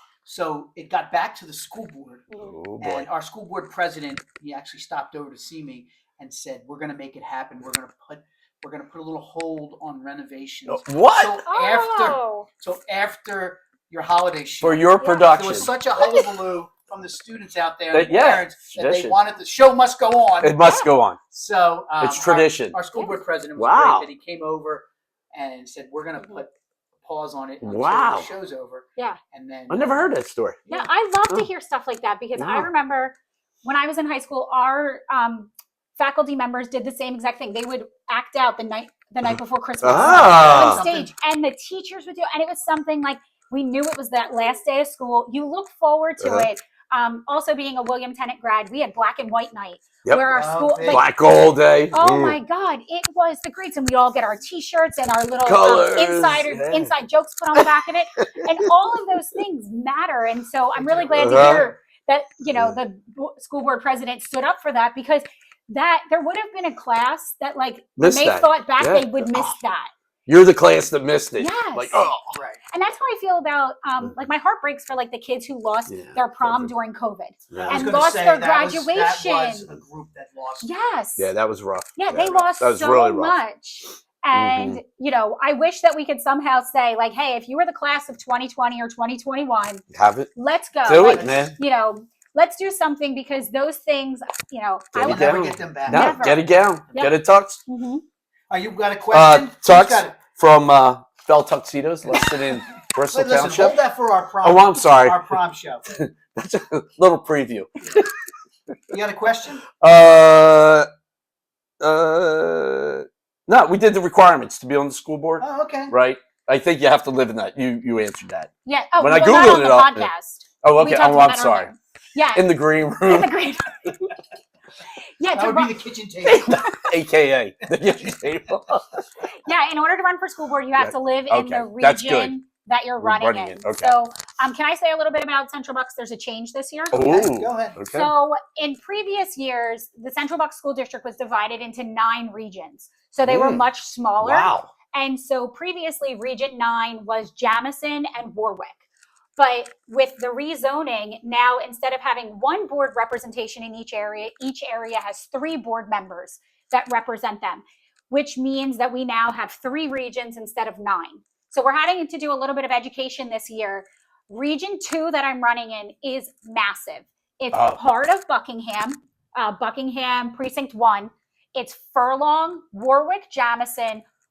So it got back to the school board, Mhm. oh boy. and our school board president he actually stopped over to see me and said, "We're going to make it happen. We're going to put we're going to put a little hold on renovations." Oh, What So after Oh, so after your holiday show, for your Yeah. there production? was such a hullabaloo from the students out there, That- and the yeah, parents, that they tradition. wanted the show must go on. It must go on. so um, It's our- tradition. our school board president was Wow. great that he came over and said, "We're going to Mhm. put a pause on it until Wow. the show's over." Yeah. and then I never heard that story. yeah. I love Oh. to hear stuff like that because I Yeah. remember when I was in high school, our um, faculty members did the same exact thing. They would act out the night the night before Christmas. on Ah, Something- stage and the teachers would do and it was something like we knew it was that last day of school you look forward to Uh-huh. it um, also being a william tennant grad we had black and white night Yep. where our Oh, school big. like, Black Gold Day. oh Mm. my god it was the greats and we'd all get our t-shirts and our little um, Colors, insider yeah. inside jokes put on the back of it and all of those things matter and so i'm They really do. glad Uh-huh. to Mm. hear that you know the bo- school board president stood up for that because that there would have been a class that like when Missed they that. thought back Yeah. Ah. they would miss that You're the class that missed it. Yes. Like, oh. right. and that's how I feel about um, like my heart breaks for like the kids who lost Mm. Yeah, their prom COVID. during COVID. I was And gonna lost say their that was- that was graduation. a group that lost. Yes. Yeah, that was rough. Yeah, they lost That was so really rough. Mm-hmm. much. And you know, I wish that we could somehow say like, hey, if you were the class of 2020 or 2021, Have it. let's go. Do Like, it, man. You know, let's do something because those things, you know, I Get it We'll would. down. never get them back. No, Never. get it gown. Yep. Get it tucked Mhm. Are you got a question? Uh, Who's Tux got it? from uh, Bell Tuxedos, listed in Bristol Wait, listen, Township. hold that for our prom. Oh, I'm sorry. Our prom show. That's a little preview. You got a question? Uh, uh, no, we did the requirements to be on the school board, Oh, okay. right? I think you have to live in that. You you answered that. Yeah. Oh, When I well, not Googled on it the up, yeah. podcast. Oh, We okay. talked Oh, about I'm that on sorry. the- Yeah. In the green in room, the green. yeah. That To would be run, the kitchen table. aka the kitchen table. yeah. In order to run for school board, you have Yeah. to live in the Okay, that's good. region that you're We're running, running in. it, okay. So, um, can I say a little bit about Central Bucks? There's a change this year. Okay, Go Oh, ahead. okay. So, in previous years, the Central Bucks School District was divided into nine regions. So, they were Mm. much smaller. Wow. And so, previously, Region 9 was Jamison and Warwick. But with the rezoning, now instead of having one board representation in each area, each area has three board members that represent them, which means that we now have three regions instead of nine. So, we're having to do a little bit of education this year. Region 2 that I'm running in is massive. It's Oh. part of Buckingham, uh, Buckingham Precinct 1. It's Furlong, Warwick, Jamison,